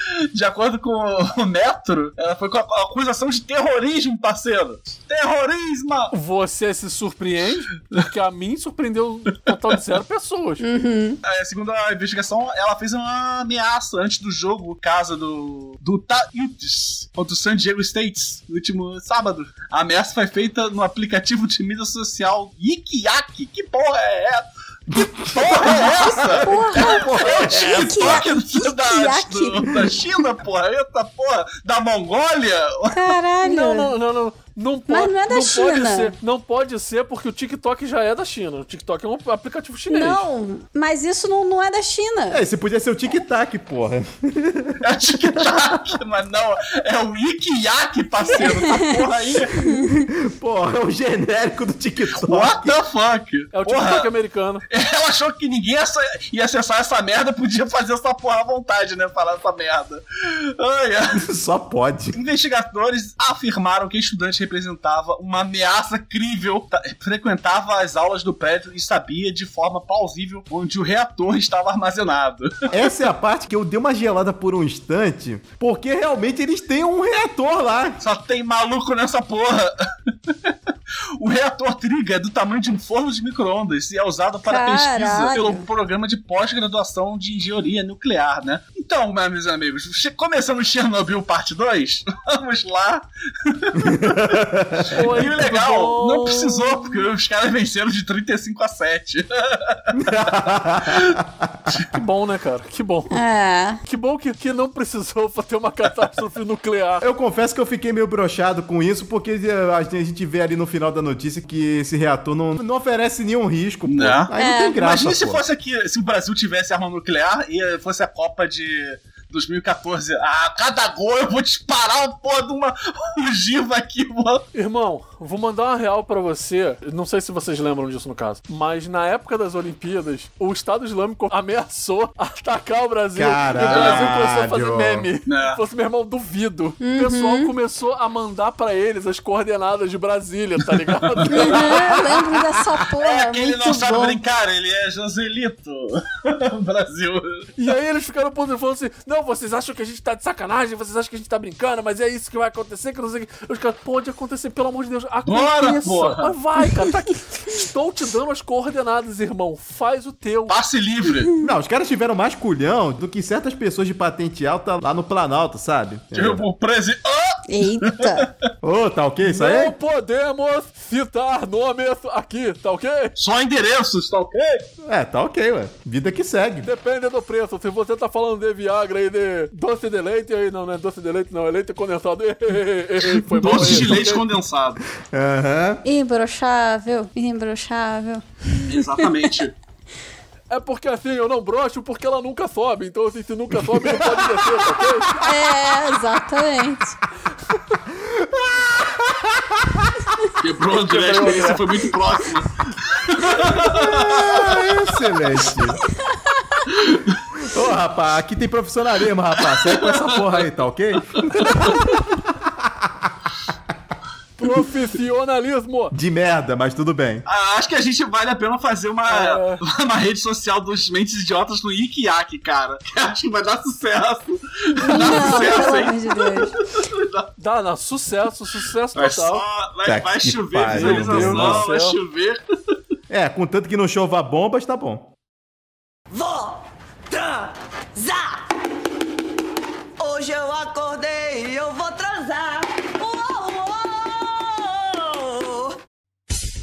De acordo com o Metro, ela foi com a a acusação de terrorismo, parceiro. Terrorismo! Você se surpreende? Porque a mim surpreendeu um total de zero pessoas. É, segundo a investigação, ela fez uma ameaça antes do jogo, casa do do Utahs contra o San Diego States no último sábado. A ameaça foi feita no aplicativo de mídia social Yikiak. Que porra é essa? Que porra é essa? Porra! É o TikTok Yikiak. da, do- da China, porra? Eita porra! Da Mongólia? Caralho! Não, não, não, não. Não pode, não é da pode China. ser. Não pode ser porque o TikTok já é da China. O TikTok é um aplicativo chinês. Não, mas isso não, não é da China. É, esse podia ser o tic-tac, porra. É o TikTok, mas não, é o Ikiak, parceiro, essa porra aí. Porra, é o genérico do TikTok. What the fuck? É o Porra, TikTok americano. Ela achou que ninguém ia sa- ia acessar essa merda, podia fazer essa porra à vontade, né? Falar essa merda. Ai, ai. Só pode. Investigadores afirmaram que a estudante representava uma ameaça crível. Ta- Frequentava as aulas do prédio e sabia de forma plausível onde o reator estava armazenado. Essa é a parte que eu dei uma gelada por um instante, porque realmente eles têm um reator lá. Só tem maluco nessa porra. O reator Triga é do tamanho de um forno de micro-ondas e é usado para pesquisa Caralho. pelo programa de pós-graduação de engenharia nuclear, né? Então, meus amigos, che- começamos Chernobyl parte 2, vamos lá. Oi, E o tudo legal, bom? não precisou, porque os caras venceram de 35 a 7. Que bom, né, cara? Que bom. É. Que bom que, que não precisou pra ter uma catástrofe nuclear. Eu confesso que eu fiquei meio brochado com isso, porque eh, a gente vê ali no final da notícia que esse reator não, não oferece nenhum risco, pô. Né? Aí não tem graça, Imagina se pô. fosse aqui, se o Brasil tivesse arma nuclear e fosse a Copa de 2014. Ah, cada gol eu vou disparar uma porra de uma ogiva aqui, mano. Irmão, vou mandar uma real pra você. Não sei se vocês lembram disso no caso, mas na época das Olimpíadas, o Estado Islâmico ameaçou atacar o Brasil. E o Brasil começou a fazer Caralho. meme. É. Falou assim, meu irmão, duvido. Uhum. O pessoal começou a mandar pra eles as coordenadas de Brasília, tá ligado? Uhum, lembro dessa porra. É, que ele muito não sabe bom. brincar, ele é Joselito. Brasil. E aí eles ficaram putos e falaram assim: Não, vocês acham que a gente tá de sacanagem, vocês acham que a gente tá brincando, mas é isso que vai acontecer, que não sei o que. Os caras, pode acontecer, pelo amor de Deus, aconteça. porra! Mas vai, cara, tá aqui. Estou te dando as coordenadas, irmão. Faz o teu. Passe livre. Não, os caras tiveram mais culhão do que certas pessoas de patente alta lá no Planalto, sabe? Tipo, o presi... Ah! Eita. Ô, tá ok isso Não aí? podemos citar nomes aqui, tá ok? Só endereços, tá ok? É, tá ok, ué. Vida que segue. Depende do preço. Se você tá falando de Viagra e de doce de leite, aí não, não é doce de leite, não, é leite condensado. Foi bom Doce aí, de tá leite ok? condensado. Aham. Imbrochável, imbrochável. Exatamente. É porque assim, eu não brocho porque ela nunca sobe. Então, assim, se nunca sobe, não pode descer, tá ok? É, exatamente. Quebrou o André, acho que esse foi muito próximo. Ah, excelente. Ô, rapaz, aqui tem profissionalismo, rapaz. Segue com essa porra aí, tá ok? Profissionalismo. De merda, mas tudo bem. Ah, acho que a gente vale a pena fazer uma, É. uma rede social dos mentes idiotas no Ikiak, cara. Acho que vai dar sucesso. Vai dar Não, sucesso, pelo hein? amor de Deus. Dá, dá, sucesso, sucesso Vai, total. só, vai, Tá vai que chover pariu, meu Deus visualização, do vai céu. chover. É, contanto que não chova bombas, tá bom. Zá! Hoje eu acordei e eu vou transar. Uou, uou!